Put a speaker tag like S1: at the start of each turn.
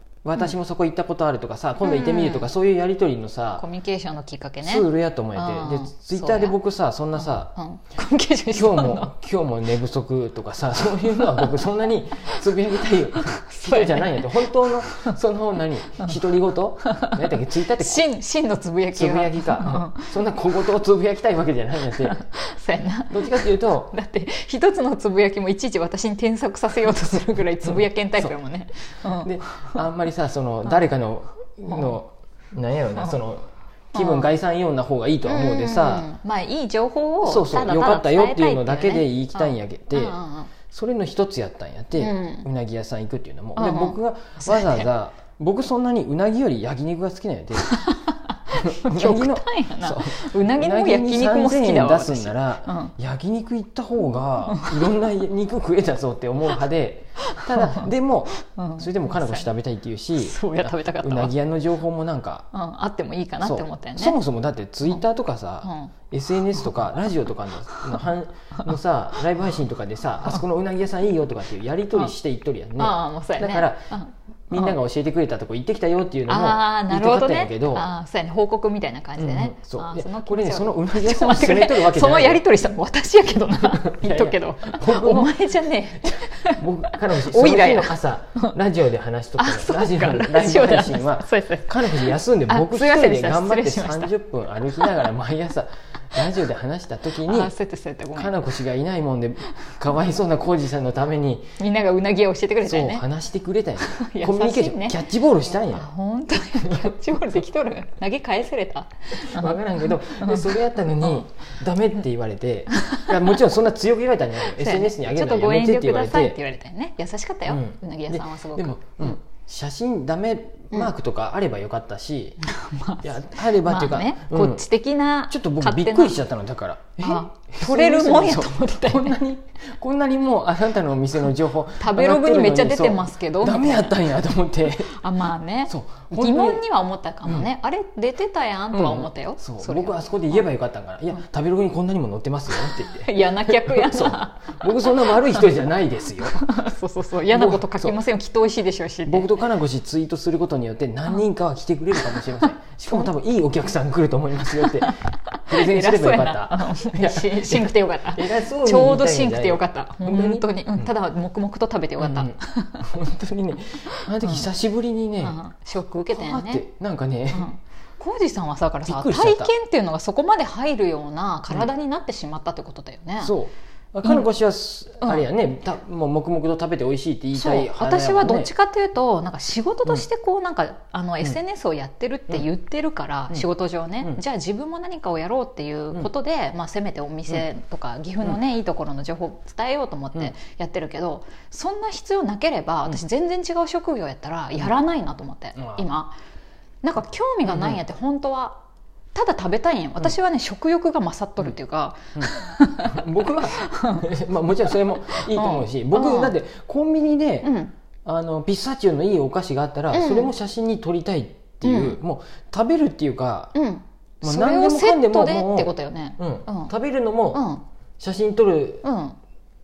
S1: 私もそこ行ったことあるとかさ今度行ってみるとか、
S2: うん
S1: そういうやり取りの
S2: コ
S1: さ、
S2: ミュニケーションのきっかけね
S1: ツールやと思えて、
S2: うん
S1: でツイッターで僕さそんなさ、
S2: うん、コミュニケーションし
S1: 今
S2: とん
S1: 日も
S2: の
S1: 今日も寝不足とかさ そういうのは僕そんなにつぶやきたい人じゃないんやって本当のその何独り言何やったっけツイッターって
S2: 真真のつぶやき
S1: つ
S2: は
S1: ぶやきか、そんな小言をつぶやきたいわけじゃないんやって
S2: うんそうやな
S1: どっちかっていうと
S2: だって一つのつぶやきもいちいち私に添削させようとするぐらいつぶやけんタイプやもんね、うん
S1: であんまりさその誰かののなんやろなその気分概算ような方がいいとは思うで
S2: んん
S1: さ
S2: んまあいい情報を
S1: そうそう
S2: ただ
S1: よかったよっていうの
S2: た
S1: だ
S2: だ
S1: け
S2: 伝えた
S1: で
S2: いっていうね
S1: 言いきたいんやけ
S2: う
S1: て
S2: んうんうん
S1: それの一つやったんやって
S2: う
S1: うなぎ屋さん行くっていうのも
S2: うん
S1: で
S2: うん
S1: 僕がわざわざ僕そんなにうなぎより焼肉が好きなんやで
S2: 極端やなうなぎも焼肉も好きだわ
S1: うなぎに3000円出すんなら、
S2: 私
S1: 焼肉行った方がいろんな肉食えたぞって思う派でただでも、
S2: うん
S1: それでもかなこし食べたいっていうし
S2: そうや食べたかった
S1: う
S2: わ
S1: なぎ屋の情報もなんか
S2: うん、あってもいいかなって思ったよね
S1: そうそもそもだってツイッターとかさ、SNS とかラジオとかののはんのさライブ配信とかでさあそこのうなぎ屋さんいいよとかっていうやり取りしていっとるやんね。
S2: ああもうそうやね
S1: だから
S2: うん
S1: みんなが教えてくれたとこ行ってきたよっていうのも
S2: ああ
S1: 言
S2: ないる
S1: たか
S2: ほ
S1: った
S2: ど
S1: ん
S2: ね
S1: やけど、
S2: ああそうやね報告みたいな感じで
S1: うんう
S2: ね
S1: ん、そう
S2: ああ
S1: で
S2: の気持ち
S1: これね
S2: は
S1: そのうなぎ
S2: ちょ
S1: 屋
S2: っ
S1: さんを
S2: と待って
S1: 攻
S2: く
S1: めとるわけじゃ
S2: その
S1: ない
S2: やり取りしたの私や けどな言っとくけど
S1: 僕の
S2: お前じゃね え
S1: 僕彼女
S2: おいらや
S1: その日の朝ラジオで話しとっ
S2: あ
S1: たの
S2: そう
S1: ラジオ
S2: か
S1: のラ
S2: ラ
S1: ジ
S2: ジ
S1: オ
S2: オ
S1: 配
S2: で
S1: 信は
S2: そうです
S1: 彼女休んで
S2: あ
S1: 僕
S2: す
S1: 一
S2: いま
S1: 人
S2: せんで
S1: で
S2: した
S1: 頑張って
S2: 失礼しました
S1: 30分歩きながら毎朝ラジオで話した時に
S2: ああそうやってそうやってごめ
S1: か
S2: ん
S1: なこ氏がいないもんでかわいそうな浩二さんのために
S2: みんながうなぎを教えてくれた
S1: そ
S2: よ
S1: う
S2: ね
S1: 話してくれたんや
S2: 優しいね
S1: コミュニケーションキャッチボールしたん
S2: あ
S1: や
S2: 本当にキャッチボールできとる投げ返せれた
S1: 分からんけどでそれやったのにダメって言われていやもちろんそんな強く言われたんや SNS に上げるのやめてって言われ
S2: ちょっとご遠慮くださいってて言われたよね優しかったよ、うなぎ屋さんはすごく
S1: ででも、うん写真ダメマークとかあればよかった し、いやあればっていうか、
S2: まあね
S1: うん
S2: こっち的な
S1: ちょっと僕びっくりしち
S2: ゃ
S1: ゃったのだから
S2: あ
S1: え
S2: 取れるもんやと思って た
S1: こ
S2: よ
S1: ん
S2: ね
S1: なにこんなにもうあなたのお店の情報
S2: 食べログにめっちゃ出てますけど
S1: そうダメやったんやと思って
S2: あまあね
S1: そう
S2: 疑問には思ったかもね、あれ出てたやんとは思ったよ、
S1: うんそう
S2: れは
S1: 僕はあそこで言えばよかったんから、いや食べログにこんなにも載ってますよって言って
S2: 嫌な客やな
S1: そ
S2: そう
S1: 僕そんな悪い人じゃないですよ
S2: う そうそう 嫌なこと書きませんよきっと美味しいでしょうしって
S1: 僕とかなこ氏ツイートす ることによって何人かは来てくれるかもしれませんしかも多分いいお客さん来ると思いますよってプレゼンすればよかった
S2: 偉そうやな しシンクってよかった
S1: 偉そうに言いたいんじゃない
S2: ちょうどシンクってよかった
S1: 本当に
S2: 本当に、うん、ただ黙々と食べてよかった、
S1: うん本当 にねあの時久しぶりにね、
S2: うんショック受けたよ
S1: はーっ
S2: ね
S1: てなんかね、
S2: うん浩二さんはさだから
S1: び
S2: さ
S1: っく
S2: 体
S1: りしちゃった
S2: 験っていうのがそこまで入るような体になってしまったってことだよね、
S1: そう彼の腰はす、
S2: うん
S1: あれやねたもう黙々と食べて美味しいって言いた
S2: そ
S1: いう
S2: 私はどっち
S1: か
S2: かというとなんか仕事としてこうなんかあの SNS をやってるって言ってるから
S1: うん
S2: 仕事上ね
S1: うん
S2: じゃあ自分も何かをやろうっていうことでまあせめてお店とか岐阜のねいいところの情報を伝えようと思っ
S1: うん
S2: てやってるけどそんな必要なければ私全然違う職業やったらやらないなと思って
S1: うん
S2: 今なんか興味がないんやって本当はただ食べたいんや私はね食欲が勝っとるっていうか
S1: 僕は まあもちろんそれもいいと思うし、
S2: うん
S1: 僕
S2: うん
S1: だってコンビニで、
S2: うん
S1: あのピスタチオのいいお菓子があったら、
S2: うん
S1: それも写真に撮りたいっていう、もう食べるっていうか、
S2: うん
S1: もう
S2: それ
S1: 何で
S2: を
S1: も
S2: セ
S1: かんで
S2: ッ
S1: も
S2: トで
S1: もう
S2: ってことよね
S1: うん
S2: うん
S1: 食べるのも
S2: うん
S1: 写真撮る
S2: うん